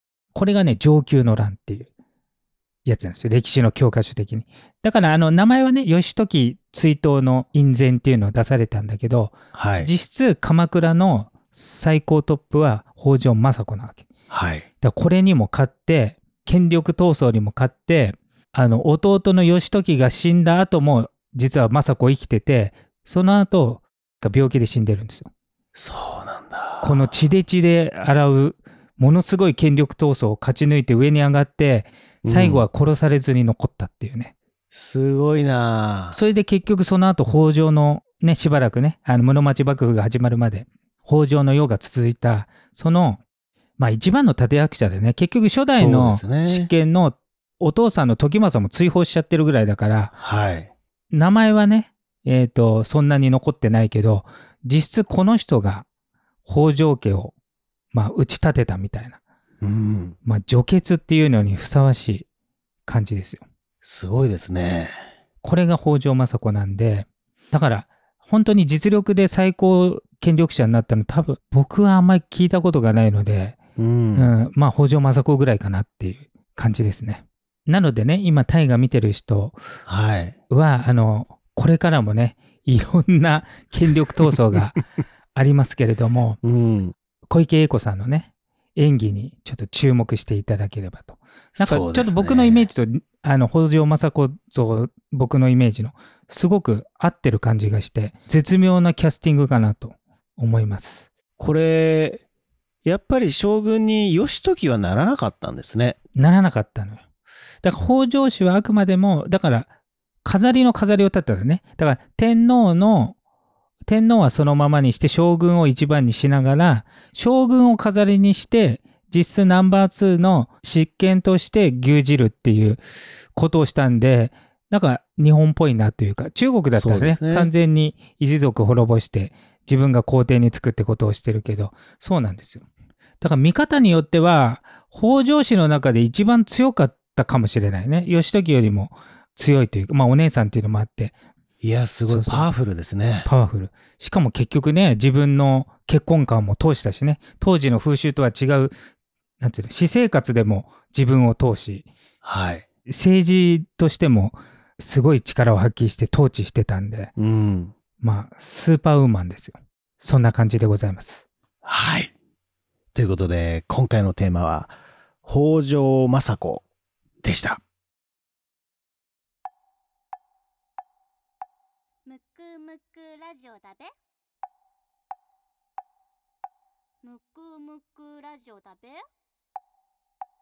これがね、上級の乱っていうやつなんですよ。歴史の教科書的に。だから、あの、名前はね、義時追悼の院宣っていうのを出されたんだけど、はい。実質、鎌倉の最高トップは北条政子なわけ。だかはい。ら、これにも勝って、権力闘争にも勝って、あの、弟の義時が死んだ後も、実は政子生きてて、その後、病気で死んでるんですよ。そうなんだ。この血で血で洗うものすごい権力闘争を勝ち抜いて上に上がって最後は殺されずに残ったっていうね、すごいなあそれで結局その後北条のね、しばらくね、あの室町幕府が始まるまで、北条の世が続いた、その、まあ一番の立役者でね、結局初代のそうですね執権のお父さんの時政も追放しちゃってるぐらいだから、はい。名前はね、えっ、と、そんなに残ってないけど、実質この人が北条家を、まあ打ち立てたみたいな、うん。まあ除血っていうのにふさわしい感じですよ。すごいですね。これが北条政子なんで、だから本当に実力で最高権力者になったの多分僕はあんまり聞いたことがないので、う。うんん、まあ北条政子ぐらいかなっていう感じですね。なのでね、今タイが見てる人はい。は、あの、これからもね、いろんな権力闘争 がありますけれども、うん。小池栄子さんのね、演技にちょっと注目していただければと。なんかちょっと僕のイメージと、あの北条政子像僕のイメージのすごく合ってる感じがして絶妙なキャスティングかなと思います。これ、やっぱり将軍に義時はならなかったんですね。ならなかったのよ。だから北条氏はあくまでもだから飾りの飾りを立ったらねだから天皇の天皇はそのままにして将軍を一番にしながら将軍を飾りにして実質ナンバー2の執権として牛耳るっていうことをしたんでなんか日本っぽいなというか中国だったらそうねですね完全に一族滅ぼして自分が皇帝につくってことをしてるけどそうなんですよだから見方によっては北条氏の中で一番強かったかもしれないね義時よりも強いというかまあお姉さんっていうのもあっていや、すごそいうそうパワフルですね。パワフル。しかも結局ね、自分の結婚観も通したしね、当時の風習とは違う、なんていうの、私生活でも自分を通し、はい。政治としてもすごい力を発揮して統治してたんで、うん。まあ、スーパーウーマンですよ。そんな感じでございます。はい。ということで、今回のテーマは、北条政子でした。むくむくラジオだべむくむくラジオだべ